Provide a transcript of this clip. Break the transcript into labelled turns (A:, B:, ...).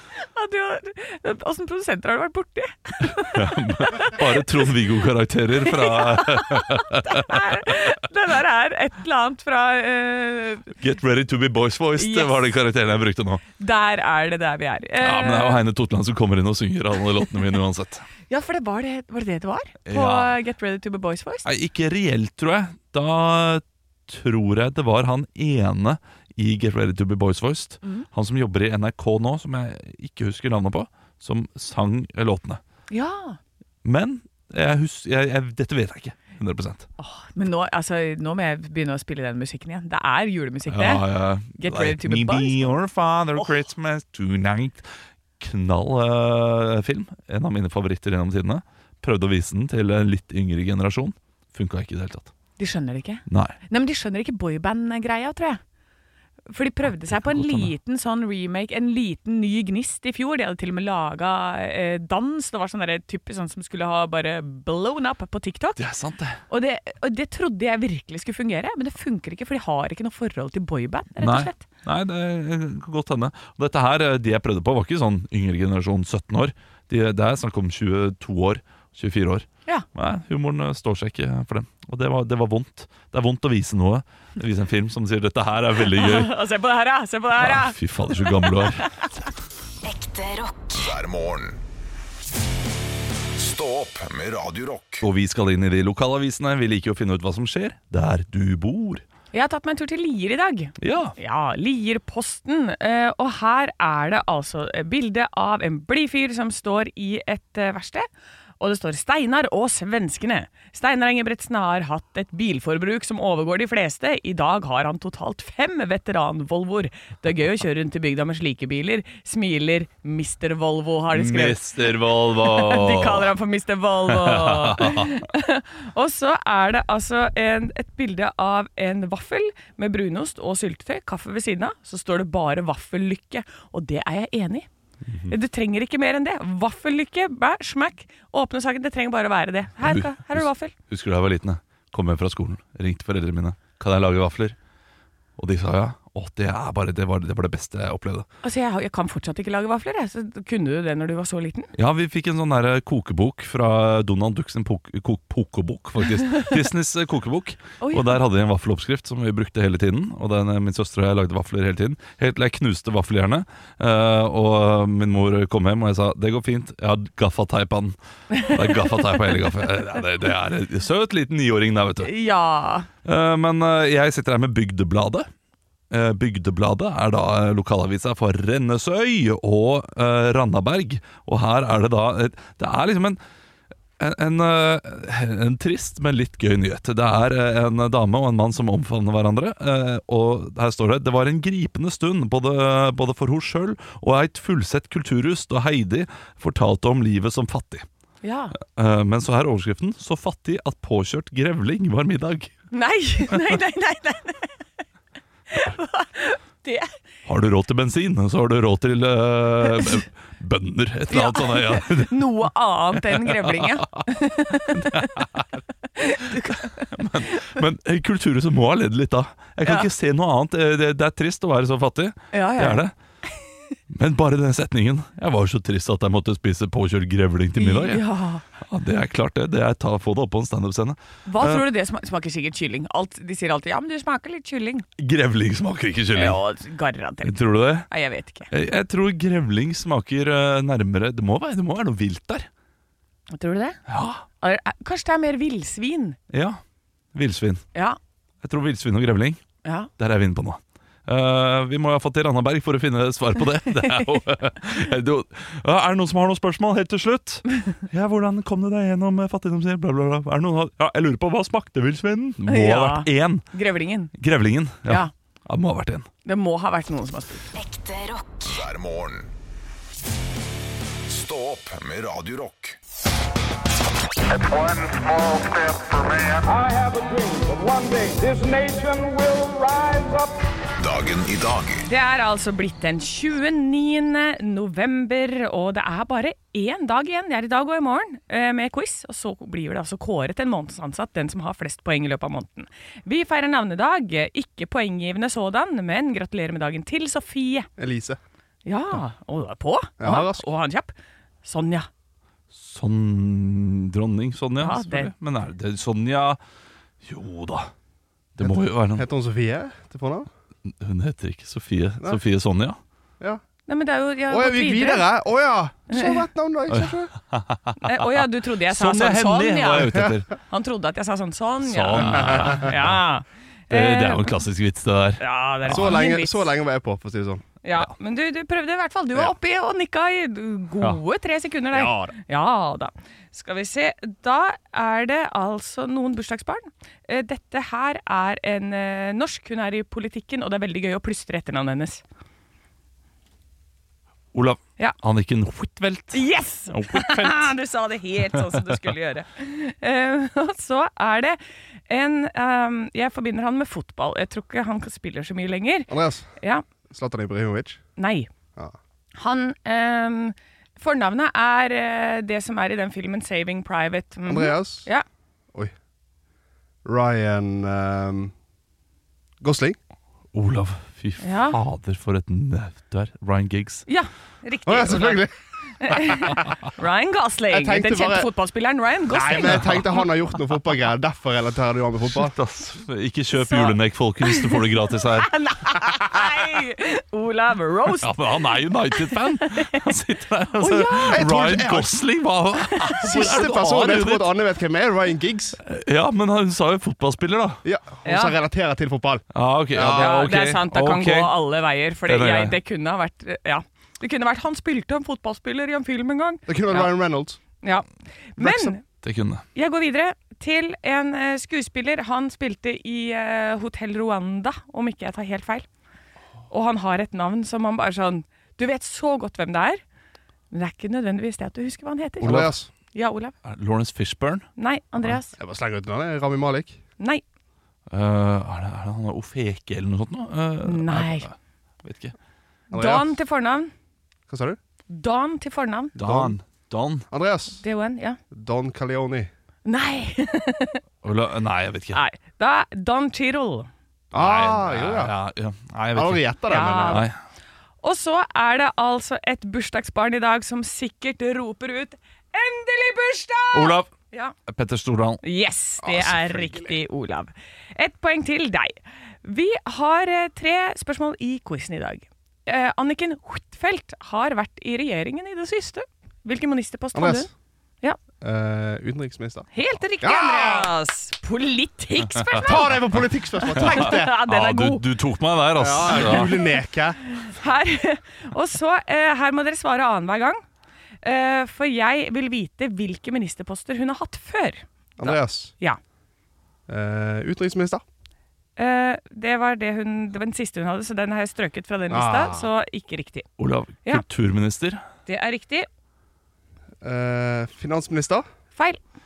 A: Åssen produsenter har du vært borti?
B: Bare Trond-Viggo-karakterer fra
A: Det der er et eller annet fra eh,
B: Get Ready To Be Boys Voiced, det var den karakteren jeg brukte nå.
A: Der er det der vi er. Eh,
B: Ja, Men det er jo Heine Totland som kommer inn og synger alle låtene mine uansett.
A: ja, for det var det var det det det var? På
B: Ja.
A: eh, Get Ready To Be Boys Voice?
B: Nei, ikke reelt, tror jeg. Da tror jeg det var han ene i Get Ready To Be Boys Voiced, han som jobber i NRK nå, som jeg ikke husker navnet på, som sang låtene.
A: Ja.
B: Men jeg hus jeg, jeg, dette vet jeg ikke. 100
A: Men nå, altså, nå må jeg begynne å spille den musikken igjen. Det er julemusikk, det.
B: Ja, ja.
A: Get ready to be
B: me
A: buzzed.
B: your father Christmas tonight. Knall eh, film. En av mine favoritter gjennom tidene. Prøvde å vise den til en litt yngre generasjon. Funka ikke i det hele tatt.
A: De skjønner det ikke.
B: Nei.
A: Nei, men de skjønner ikke boyband-greia, tror jeg. For de prøvde seg på en
B: godt hende.
A: liten sånn remake, en liten ny gnist i fjor. De hadde til og med laga eh, dans. Det var sånn derre typisk sånn som skulle ha bare blown up på TikTok.
B: Det er sant, det.
A: Og det, og det trodde jeg virkelig skulle fungere, men det funker ikke, for de har ikke noe forhold til boyband, rett
B: Nei.
A: og slett.
B: Nei, det kan godt hende. Og dette her, eh, de jeg prøvde på, var ikke sånn yngre generasjon 17 år. De, det er snakk om 22 år. 24 år.
A: Ja.
B: Nei, humoren eh, står seg ikke for dem. Og det var, det var vondt. Det er vondt å vise noe. Vise en film som sier 'dette her er veldig gøy'.
A: Og se på det her, ja! Se på det her, ja!
B: Ah, fy fader, så gammel du er.
C: Ekte rock.
D: hver morgen. Stå opp med Radio Rock.
B: Og vi skal inn i de lokalavisene. Vi liker jo å finne ut hva som skjer der du bor.
A: Jeg har tatt meg en tur til Lier i dag.
B: Ja,
A: Ja, Lierposten. Eh, og her er det altså eh, bilde av en blid fyr som står i et eh, verksted. Og det står 'Steinar og svenskene'. Steinar Engebretsen har hatt et bilforbruk som overgår de fleste. I dag har han totalt fem veteran-Volvoer. Det er gøy å kjøre rundt i bygda med slike biler. Smiler Mr. Volvo, har de skrevet.
B: Mester Volvo.
A: De kaller ham for Mr. Volvo. og så er det altså en, et bilde av en vaffel med brunost og syltetøy, kaffe ved siden av. Så står det bare 'vaffellykke', og det er jeg enig i. Du trenger ikke mer enn det. Vaffellykke, bæ, smakk. Åpne saken. Det trenger bare å være det. Her, her er det vaffel.
B: Husker du da jeg var liten? jeg? Kom hjem fra skolen, ringte foreldrene mine. Kan jeg lage vafler? Og de sa ja. Å, det, er bare, det, var, det var det beste jeg opplevde.
A: Altså, jeg, har- jeg kan fortsatt ikke lage vafler, jeg. Så kunne du det når du var så liten?
B: Ja, vi fikk en sånn der kokebok fra Donald Ducks en pok kok pokebok, faktisk. Disneys eh, kokebok.
A: Å, ja.
B: Og der hadde de en vaffeloppskrift som vi brukte hele tiden. Og den, eh, min søster og jeg lagde vafler hele tiden. Helt til jeg knuste vaffeljernet. eh, og min mor kom hjem, og jeg sa det går fint, jeg har gaffateip på den. Det er gaffateip på hele gaffa. Eh, Det, det er en søt liten niåring der, vet du.
A: Ja.
B: Eh, men eh, jeg sitter her med Bygdebladet. Eh, Bygdebladet er da eh, lokalavisa for Rennesøy og eh, Randaberg. Og her er det da et- Det er liksom en en, en, eh, en trist, men litt gøy nyhet. Det er eh, en dame og en mann som omfavner hverandre. eh, Og her står det Det var en gripende stund, både, både for henne sjøl og eit fullsett kulturhus, da Heidi fortalte om livet som fattig.
A: Ja.
B: Eh, Men så her er overskriften 'Så fattig at påkjørt grevling var middag'.
A: Nei, nei, nei, nei. nei. Hva? Det
B: Har du råd til bensin, så har du råd til eh, b- bønder. Et eller annet sånt. Ja.
A: Noe annet enn grevling, ja.
B: Men eh, kulturhuset må ha ledd litt da. Jeg kan
A: Ja.
B: ikke se noe annet. Eh, Det, det er trist å være så fattig.
A: Ja,
B: Det
A: ja.
B: er det. Men bare den setningen. Jeg var så trist at jeg måtte spise påkjørt grevling til middag. jeg.
A: Ja.
B: Ja, det er klart, det. Det er ta, Få det opp på en standup-scene.
A: Hva
B: Eh.
A: tror du det smaker? Smaker sikkert kylling. Alt, de sier alltid 'ja, men du smaker litt kylling'.
B: Grevling smaker ikke kylling.
A: Ja, garantert.
B: Tror du det?
A: Nei, jeg vet ikke.
B: Jeg, jeg tror grevling smaker eh, nærmere Det må være, det må være noe vilt der.
A: Tror du det?
B: Ja.
A: Er- er- eh, Kanskje det er mer villsvin?
B: ja. Villsvin.
A: Ja.
B: Jeg tror villsvin og grevling.
A: ja.
B: Der er vi inne på nå. Eh, vi må iallfall til Randaberg for å finne svar på det. det er, jo, er det jo- Ja, er det noen som har noen spørsmål helt til slutt? Ja, Hvordan kom du deg gjennom eh, fattigdomshjelp? Bla, bla, bla. Er det noen, ja, jeg lurer på, Hva smakte villsvinen? Må ha
A: Ja.
B: vært én.
A: Grevlingen.
B: Grevlingen. Ja.
A: Ja.
B: ja. det må ha vært én.
A: Det må ha vært noen som har spurt.
C: Ekte rock.
D: hver morgen. Stå opp med Radio Rock.
E: One small step for man. I have a dream that one day this nation will rise up.
D: Dagen i dag
A: Det er altså blitt den 29. november, og det er bare én dag igjen. Det er i dag og i morgen eh, med quiz, og så blir det altså kåret en månedsansatt, den som har flest poeng i løpet av måneden. Vi feirer navnedag, eh, ikke poenggivende sådan, men gratulerer med dagen til Sofie.
F: Elise.
A: Ja, og du er på?
F: Ja,
A: og,
F: rask.
A: og han kjapp. Sonja.
B: Sånn, dronning Sonja.
A: Ja,
B: selvfølgelig.
A: det-
B: Men er det Sonja Jo da. Det må jo være noen
F: Heter hun Sofie til fornavn?
B: Hun heter ikke Sofie. Sofie Sonja.
F: Ja.
A: Nei, men det er jo jeg
F: Å,
A: har
F: jeg
A: gått
F: vil videre! Å ja! Så rett navn, da. Ikke sant?
A: Eh, Å ja, du trodde jeg sa
B: Sonja
A: sånn sånn,
B: Hennie
A: ja.
B: var jeg ute etter.
A: Han trodde at jeg sa sånn sånn, ja.
B: Sånn.
A: ja. Eh,
B: Det, det er jo en klassisk vits, det der.
A: Ja, det er en
F: Så
A: fin
F: lenge,
A: vits.
F: så lenge var jeg på, for å si det sånn.
A: Ja, men du, du prøvde i hvert fall. Du var oppi og nikka i gode tre sekunder der.
F: Ja da.
A: Ja da. Skal vi se. Da er det altså noen bursdagsbarn. Eh, Dette her er en eh, norsk. Hun er i politikken, og det er veldig gøy å plystre etternavnet hennes.
B: Olav.
A: Ja.
B: Anniken Huitfeldt.
A: Yes!
B: Huitfeldt.
A: du sa det helt sånn som du skulle gjøre. Eh, Og så er det en eh, Jeg forbinder han med fotball. Jeg tror ikke han spiller så mye lenger.
F: Andreas.
A: Ja,
F: Zlatan Ibrahimovic.
A: Nei.
F: Ja.
A: Han ehm, Fornavnet er eh, det som er i den filmen 'Saving Private'. Mhm.
F: Andreas.
A: Ja.
F: Oi. Ryan ehm, Gosling.
B: Olav. Fy
A: Ja.
B: fader, for et nøtt du er. Ryan Giggs.
A: ja, riktig.
F: Å ja, selvfølgelig!
A: Ryan Gosling.
F: Jeg
A: Den
F: tenkte
A: kjente
F: bare-
A: fotballspilleren Ryan
F: Nei,
A: Gosling.
F: men jeg tenkte han har gjort noe fotballgreier. Derfor relaterer du han med fotball.
B: Shit, ass. Ikke kjøp
A: Så-
B: julenek, folkens. Du får det gratis her.
A: Nei! Olav Roast.
B: Ja, men Han er United-fan! Han sitter der og
A: Å,
B: sier
A: ja.
F: Jeg tror
B: Ryan
F: ikke-
B: Gosling, hva
F: Siste person jeg tror at Anne vet hvem er, Ryan Giggs.
B: Ja, men hun sa jo fotballspiller, da.
F: Ja, Hun
A: Ja.
F: som relaterer til fotball.
B: Ja, ok.
A: Ja,
B: ok.
A: det er sant. Det kan
B: Ok.
A: gå alle veier. For
B: Den er grei.
A: jeg, Ah, det kunne ha vært Ja. Det kunne vært Han spilte en fotballspiller i en film en gang.
F: Det kunne vært
A: Ja.
F: Ryan Reynolds.
A: Ja. Men
F: Wrexham.
B: Det kunne.
A: Jeg går videre til en eh, skuespiller. Han spilte i uh, Hotell Rwanda, om ikke jeg tar helt feil. Og han har et navn som han bare sånn Du vet så godt hvem det er, men det er ikke nødvendigvis det at du husker hva han heter.
F: Andreas.
A: Ja, Olav.
B: Er det Lawrence Fishburne?
A: Nei, Andreas.
F: Jeg bare slenger ut navnet. Rami Malik.
A: Nei.
B: Eh, er, det, er det han er Ofeke eller noe sånt? nå? Eh,
A: Nei.
B: Vet ikke.
F: Andreas.
A: Dan til fornavn.
F: Hva sa du?
A: Dan til fornavn.
B: Dan. Dan?
F: Andreas.
A: D-O-N, ja.
F: Don Caleone.
A: Nei!
B: Ola- eh, Nei, jeg vet ikke.
A: Nei. Da Don Chirol.
F: Ah, jo da.
B: ja, ja. Nei, jeg
F: Jeg har
B: vet
F: aldri
B: ikke.
F: gjetta det,
A: Ja.
F: men
B: Nei.
A: Og så er det altså et bursdagsbarn i dag som sikkert roper ut 'Endelig bursdag!'
B: Olav.
A: Ja.
B: Petter Stordalen.
A: Yes, det er riktig, Olav. Et poeng til deg. Vi har eh, tre spørsmål i quizen i dag. Eh, Anniken Huitfeldt har vært i regjeringen i det siste. Hvilken ministerpost hadde
F: Andreas.
A: hun? Ja.
F: Eh, utenriksminister.
A: Helt riktig,
F: Ja!
A: Andreas! Politikkspørsmål!
F: Ta deg på politikkspørsmål! Tenk det!
A: Ja, den
B: Ja,
A: er
B: du,
A: god.
B: du tok meg der, ass.
F: Ja,
B: Ja.
F: Juleneke.
A: Her, og så, eh, her må dere svare annenhver gang. Eh, for jeg vil vite hvilke ministerposter hun har hatt før.
F: Andreas.
A: Ja.
F: Eh, utenriksminister.
A: Eh, det var det hun, det var den siste hun hadde, så den har jeg strøket fra den lista.
F: Ah.
A: Så ikke riktig.
B: Olav,
A: Ja.
B: kulturminister.
A: Det er riktig.
F: Eh, finansminister.
A: Feil.